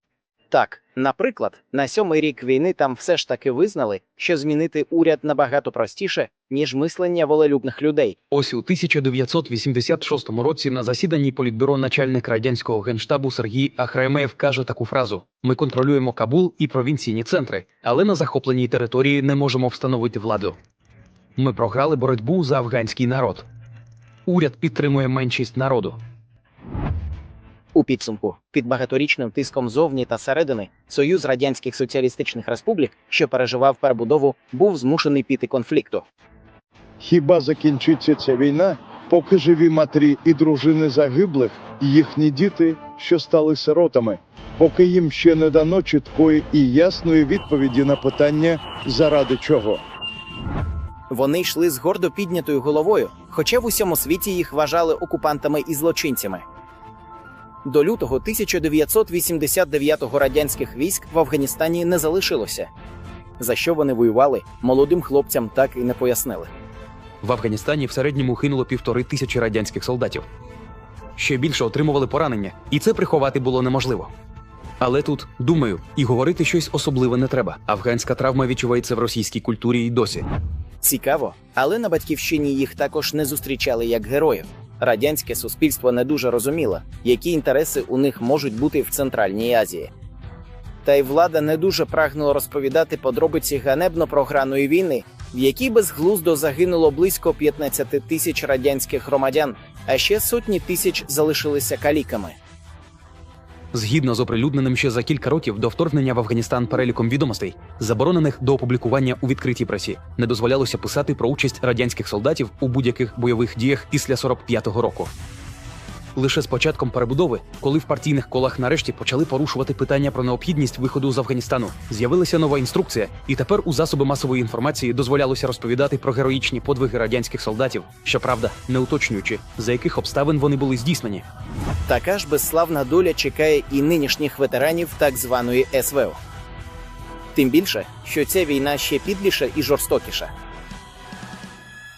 Так, наприклад, на сьомий рік війни там все ж таки визнали, що змінити уряд набагато простіше, ніж мислення волелюбних людей. Ось у 1986 році на засіданні політбюро начальник радянського генштабу Сергій Ахремеєв каже таку фразу: Ми контролюємо Кабул і провінційні центри, але на захопленій території не можемо встановити владу. Ми програли боротьбу за афганський народ. Уряд підтримує меншість народу. У підсумку, під багаторічним тиском зовні та середини, Союз Радянських Соціалістичних Республік, що переживав перебудову, був змушений піти конфлікту. Хіба закінчиться ця війна, поки живі матері і дружини загиблих, і їхні діти, що стали сиротами, поки їм ще не дано чіткої і ясної відповіді на питання, заради чого. Вони йшли з гордо піднятою головою, хоча в усьому світі їх вважали окупантами і злочинцями. До лютого 1989-го радянських військ в Афганістані не залишилося. За що вони воювали, молодим хлопцям так і не пояснили. В Афганістані в середньому хинуло півтори тисячі радянських солдатів. Ще більше отримували поранення, і це приховати було неможливо. Але тут, думаю, і говорити щось особливе не треба. Афганська травма відчувається в російській культурі й досі. Цікаво, але на батьківщині їх також не зустрічали як героїв. Радянське суспільство не дуже розуміло, які інтереси у них можуть бути в Центральній Азії. Та й влада не дуже прагнула розповідати подробиці ганебно програної війни, в якій безглуздо загинуло близько 15 тисяч радянських громадян, а ще сотні тисяч залишилися каліками. Згідно з оприлюдненим ще за кілька років до вторгнення в Афганістан переліком відомостей, заборонених до опублікування у відкритій пресі, не дозволялося писати про участь радянських солдатів у будь-яких бойових діях після 45-го року. Лише з початком перебудови, коли в партійних колах нарешті почали порушувати питання про необхідність виходу з Афганістану, з'явилася нова інструкція, і тепер у засоби масової інформації дозволялося розповідати про героїчні подвиги радянських солдатів, щоправда, не уточнюючи, за яких обставин вони були здійснені. Така ж безславна доля чекає і нинішніх ветеранів так званої СВО. Тим більше, що ця війна ще підліша і жорстокіша.